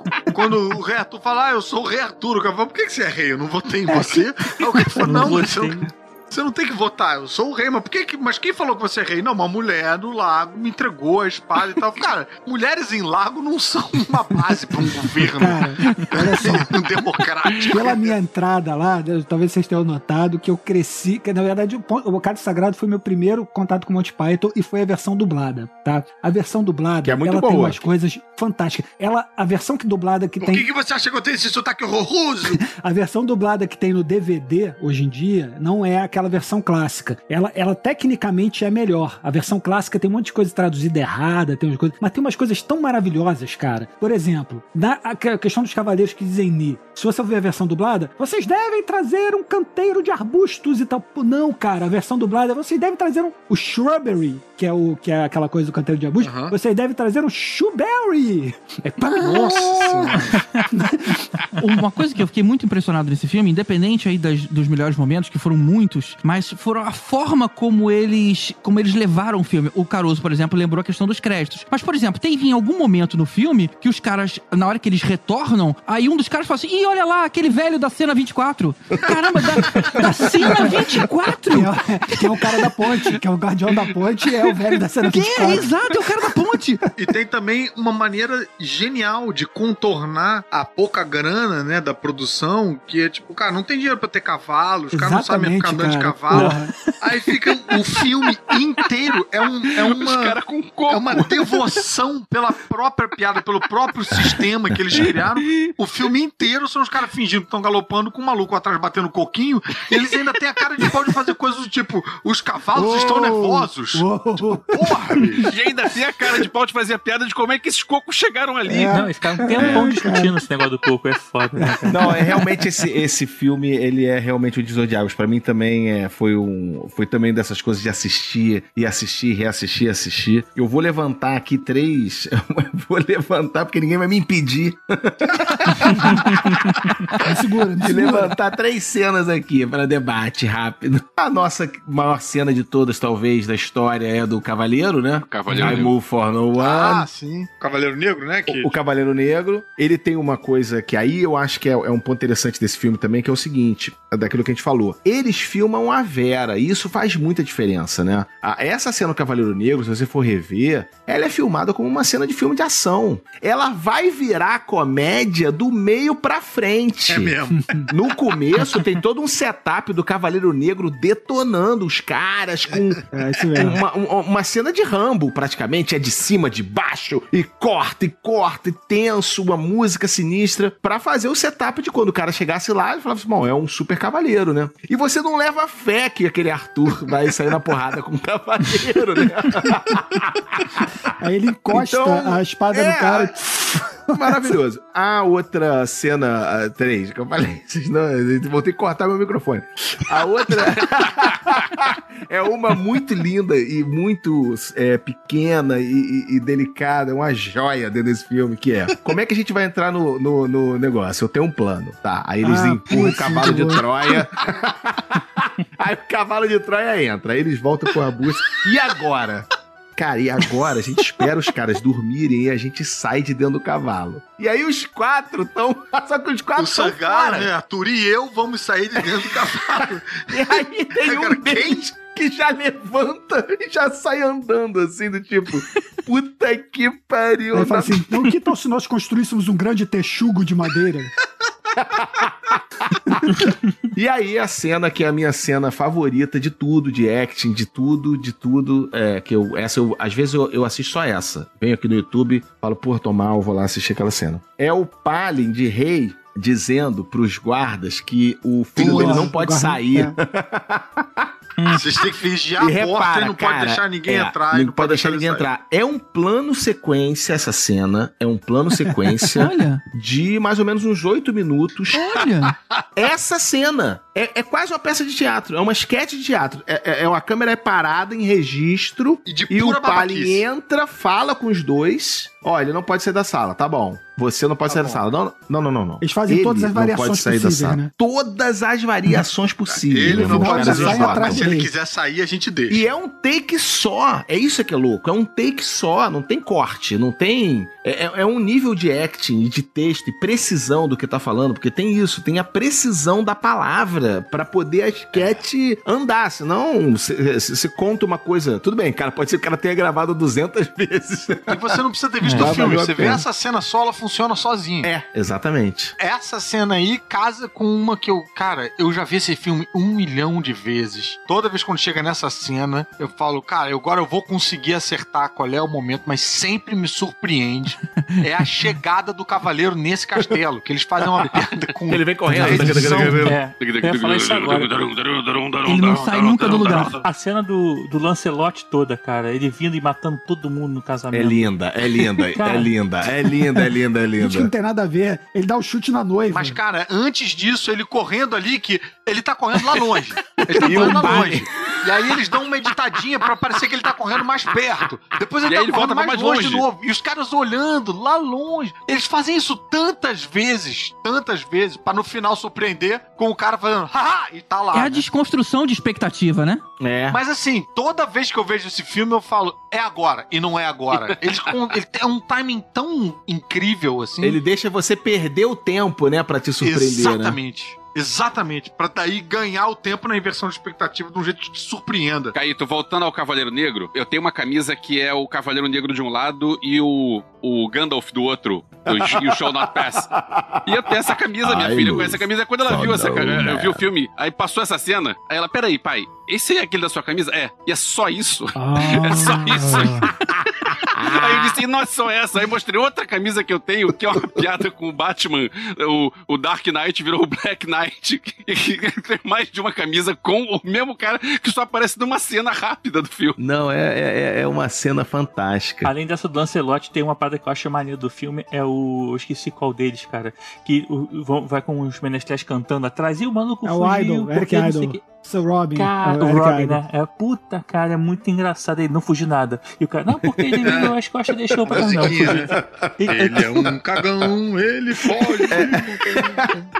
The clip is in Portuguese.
quando o rei Arthur fala, ah, eu sou o rei Arthur, o cara fala, por que, que você é rei? Eu não votei em você. Aí o cara fala, não não, você não, você não tem que votar, eu sou o rei, mas por que, que mas quem falou que você é rei? Não, uma mulher do lago me entregou a espada e tal. Cara, mulheres em lago não são uma base para um governo Olha só. democrático. Pela minha entrada lá, talvez vocês tenham notado que eu cresci, que na verdade o o Bocado Sagrado foi meu primeiro contato com Monty Python e foi a versão dublada, tá? A versão dublada, Que é muito ela tem boa. umas coisas fantásticas. Ela, a versão que dublada que Por tem que, que você acha que eu tenho esse sotaque horroroso? A versão dublada que tem no DVD hoje em dia não é aquela versão clássica. Ela, ela tecnicamente é melhor. A versão clássica tem um monte de coisa traduzida errada, tem umas coisas, mas tem umas coisas tão maravilhosas, cara. Por exemplo, na a que- a questão dos cavaleiros que dizem Ni. Se você ver a versão dublada, vocês devem trazer um canteiro de arbustos e tal. Não, cara, a versão dublada, vocês devem trazer um, o shrubbery, que é, o, que é aquela coisa do canteiro de arbustos. Vocês devem trazer um shoeberry. É pra... Nossa. Uma coisa que eu fiquei muito impressionado nesse filme, independente aí das- dos melhores momentos, que foram muitos, mas foram a forma como eles, como eles levaram o filme. O Caruso, por exemplo, lembrou a questão dos créditos. Mas, por exemplo, teve em algum momento no filme que os caras, na hora que eles retornam, aí um dos caras fala assim: Ih, olha lá, aquele velho da cena 24. Caramba, da, da cena 24? Que é, que é o cara da ponte, que é o guardião da ponte, é o velho da cena Que 24. é, exato, é o cara da ponte. E tem também uma maneira genial de contornar a pouca grana, né, da produção, que é tipo, cara, não tem dinheiro pra ter cavalo, os caras não sabem Exatamente, ficar andando de cara. cavalo. Porra. Aí fica o filme inteiro é, um, é uma cara com coco. é uma devoção pela própria piada, pelo próprio sistema que eles criaram. O filme inteiro são os caras fingindo que estão galopando com um maluco atrás batendo coquinho. E eles ainda têm a cara de pau de fazer coisas do tipo, os cavalos estão nervosos. Oh, Porra, bicho. E ainda tem a cara de Fittipaldi fazia piada de como é que esses cocos chegaram ali. Não, eles ficaram um tempão discutindo esse negócio do coco, é foda, né? Não, é realmente esse, esse filme, ele é realmente o de águas. Pra mim também é, foi um, foi também dessas coisas de assistir e assistir, reassistir, assistir. Eu vou levantar aqui três, vou levantar porque ninguém vai me impedir Me segura, me de segura. levantar três cenas aqui para debate rápido. A nossa maior cena de todas, talvez, da história é do Cavaleiro, né? Cavaleiro I Negro. Move for No One. Ah, sim. Cavaleiro Negro, né? Que... O Cavaleiro Negro, ele tem uma coisa que aí eu acho que é, é um ponto interessante desse filme também, que é o seguinte, é daquilo que a gente falou. Eles filmam a Vera, e isso faz muita diferença, né? A- essa cena do Cavaleiro Negro, se você for rever, ela é filmada como uma cena de filme de ação. Ela vai virar comédia do meio pra frente. É mesmo. No começo tem todo um setup do Cavaleiro Negro detonando os caras com É isso mesmo. uma, um- uma cena de Rambo, praticamente. É de cima, de baixo, e corta, e corta, e tenso, uma música sinistra, pra fazer o setup de quando o cara chegasse lá e falava assim: bom, é um super cavaleiro, né? E você não leva fé que aquele Arthur vai sair na porrada com um cavaleiro, né? Aí ele encosta Então, a espada é, no cara. Maravilhoso. A outra cena, a três, que eu falei, vocês não, vou ter que cortar meu microfone. A outra é uma muito linda e muito é, pequena e, e- e delicada, uma joia dentro desse filme, que é como é que a gente vai entrar no, no, no negócio? Eu tenho um plano, tá? Aí eles Ah, empurram o cavalo de. Troia. Aí o cavalo de Troia entra, aí eles voltam com a busca. E agora? Cara, e agora a gente espera os caras dormirem e a gente sai de dentro do cavalo. E aí os quatro estão. Só que os quatro estão fora. né? Arthur e eu vamos sair de dentro do cavalo. E aí tem Agora, um deles que já levanta e já sai andando assim, do tipo, puta que pariu. Ele fala não- assim: então que tal se nós construíssemos um grande texugo de madeira? E aí a cena que é a minha cena favorita de tudo, de acting, de tudo, de tudo, é que eu essa eu às vezes eu, eu assisto só essa. Venho aqui no YouTube, falo, pô, tomar, eu vou lá assistir aquela cena. É o Palin de Rei dizendo pros guardas que o filho Porra, dele não pode guarda- sair. é. Vocês têm que vigiar a E porta repara, e não pode cara, deixar ninguém é, entrar. e Não, pode deixar ninguém sair. entrar. É um plano sequência essa cena. É um plano sequência Olha, de mais ou menos uns oito minutos. olha. Essa cena é, é quase uma peça de teatro. É uma esquete de teatro. É, é- é uma câmera parada em registro. E de E o pura Palin entra, fala com os dois. Olha, ele não pode sair da sala, tá bom. Você não pode sair da sala. Não, não, não, não, não. Eles fazem Ele todas as não pode variações sair da possíveis, sala. né? Todas as variações possíveis. Ele não pode sair. atrás Se ele quiser sair, a gente deixa. E é um take só. É isso que é louco. É um take só. Não tem corte. Não tem. É, é- é um nível de acting, e de texto e precisão do que tá falando. Porque tem isso. Tem a precisão da palavra pra poder a sketch andar. Senão, você conta uma coisa. Tudo bem, cara. Pode ser que o cara tenha gravado 200 vezes. E você não precisa ter visto É. o filme. Você vê essa cena só, ela funciona sozinha. É, exatamente. Essa cena aí casa com uma que eu, cara, eu já vi esse filme um milhão de vezes. Toda vez quando chega nessa cena, eu falo, cara, agora eu vou conseguir acertar qual é o momento, mas sempre me surpreende. É a chegada do cavaleiro nesse castelo, que eles fazem uma piada com. Ele vem correndo. É, eu ia falar isso agora. Ele não sai nunca do lugar. A cena do, do Lancelot toda, cara, ele vindo e matando todo mundo no É casamento. linda, é linda, é Cara. linda, é linda, é linda, é Gente, que não linda. tem nada a ver. Ele dá o chute na noiva. Mas, cara, antes disso, ele correndo ali, que ele tá correndo lá longe. Ele tá E correndo lá pai? longe. E aí eles dão uma editadinha pra parecer que ele tá correndo mais perto. Depois ele E tá ele correndo mais, mais longe, longe. de novo. E os caras olhando lá longe. Eles fazem isso tantas vezes, tantas vezes, pra no final surpreender com o cara fazendo haha e tá lá. É a né? desconstrução de expectativa, né? É. Mas assim, toda vez que eu vejo esse filme, eu falo, é agora, e não é agora. Eles ele tem um timing tão incrível, assim. Ele deixa você perder o tempo, né, pra te surpreender, né? Exatamente. Exatamente. Pra daí ganhar o tempo na inversão de expectativa de um jeito que te surpreenda. Caíto, voltando ao Cavaleiro Negro, eu tenho uma camisa que é o Cavaleiro Negro de um lado e o o Gandalf do outro do, e o Show Not Pass. Ia ter essa camisa, minha Ai, filha, com essa camisa. Quando ela viu essa não, eu vi o né? filme, aí passou essa cena, aí ela, peraí, pai, esse é aquele da sua camisa? É. E é só isso? Ah. É só isso? Aí eu disse, não é só essa. Aí mostrei outra camisa que eu tenho, que é uma piada com o Batman. O, o Dark Knight virou o Black Knight. E que tem mais de uma camisa com o mesmo cara que só aparece numa cena rápida do filme. Não, é, é, é uma cena fantástica. Além dessa do Lancelot, tem uma parada que eu acho maneiro do filme, é o. Eu esqueci qual deles, cara. Que o- vai com os menestréis cantando atrás e o maluco É o fugiu. Idol, porque Eric não sei Idol. Seu Robin. Cara, é o Eric Robin, Idle. né? É puta, cara, é muito engraçado. Ele não fugiu nada. E o cara, não, porque ele viu as costas e deixou pra não. Né? Ele é um cagão, ele pode.